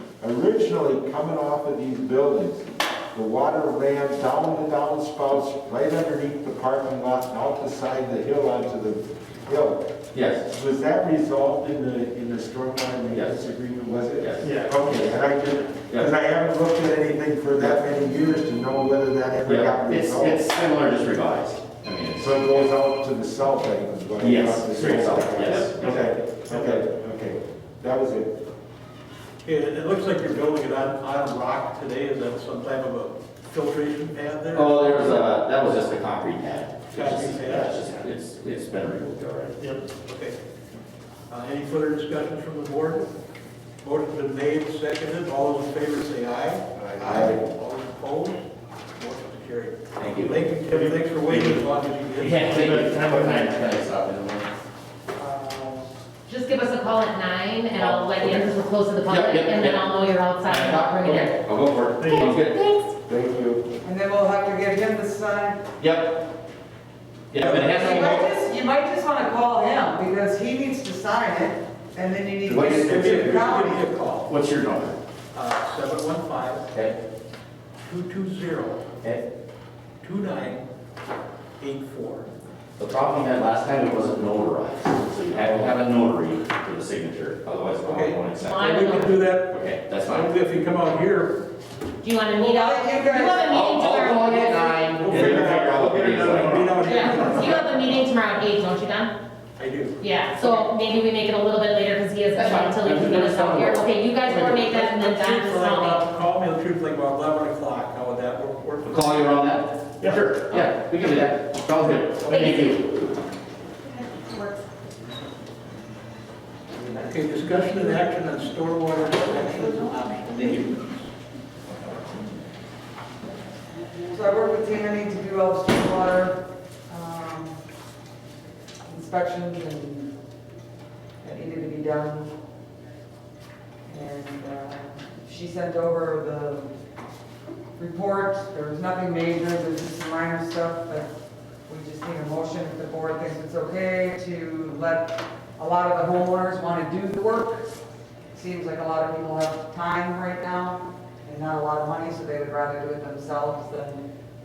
Originally, coming off of these buildings, the water ran down the downspouts, right underneath the parking lot, and out the side of the hill onto the hill. Yes. Was that resolved in the, in the stormwater maintenance agreement, was it? Yes. Yeah. Okay, and I did, because I haven't looked at anything for that many years to know whether that ever Yeah, got it's, resolved. it's similar, just revised. I mean, it's, So it goes out to the south end as well? Yes, Not the straight south, yes. Okay, okay, okay. That was it. Okay, and it looks like you're building it on, on rock today, is that some type of a filtration pad there? oh, there was a, that was just a concrete pad. It's just- Concrete pad. yeah, it's just- It's, it's been removed already. Yep, Okay. Uh, Any further discussion from the board? Motion's been made, seconded, all those in favor say aye. Aye. All those opposed, motion's carried. Thank you. Thank you, Kevin, thanks for waiting as long as you did. Yeah, thank you. Have a nice Thanks, stop in the morning. Uh, Just give us a call at nine and I'll let you, because we're close to the public, Yep, yep, and then yep. I'll know you're outside and I'll bring it in. Okay, I'll Oh, go for it. Thank you. Sounds good. Thanks. Thank you. And then we'll have to get him to sign. Yep. Yeah, but it has to You might go. just, you might just want to call him, because he needs to sign it, and then you need to What get is- it Give me to a- the give county. me a call, What's your number? uh, seven one five, Okay. two two zero, Okay. two nine eight four. The problem we had last time, it wasn't notarized, so you had to have a notary for the signature, otherwise it Okay. won't accept. Fine. it. We can do that, Okay, that's fine. Only if you come out here, Do you want to meet up? Well, you guys- You have a meeting I'll, I'll call you at tomorrow. nine. and we'll then figure it figure out out. what it is like. Meet out Yeah, here. you have a meeting tomorrow at eight, don't you, Don? I do. Yeah, so maybe we make it a little bit later because he has That's to fine. until he can get us out here. Okay, you guys coordinate that and then Let's shoot Don for will like call me. about- Call me, the truth, like about eleven o'clock, how would that work? work? We'll Call you around that? Yeah. Sure, yeah, we can do that. Sounds good. Thank you. Okay, discussion and action on stormwater protection on neighbors. So I work with Tiffany to do all the stormwater um, inspections and that needed to be done. And uh, she sent over the report, there was nothing major, there's just some minor stuff, but we just need a motion if the board thinks it's okay to let, a lot of the homeowners want to do the work. Seems like a lot of people have time right now and not a lot of money, so they would rather do it themselves than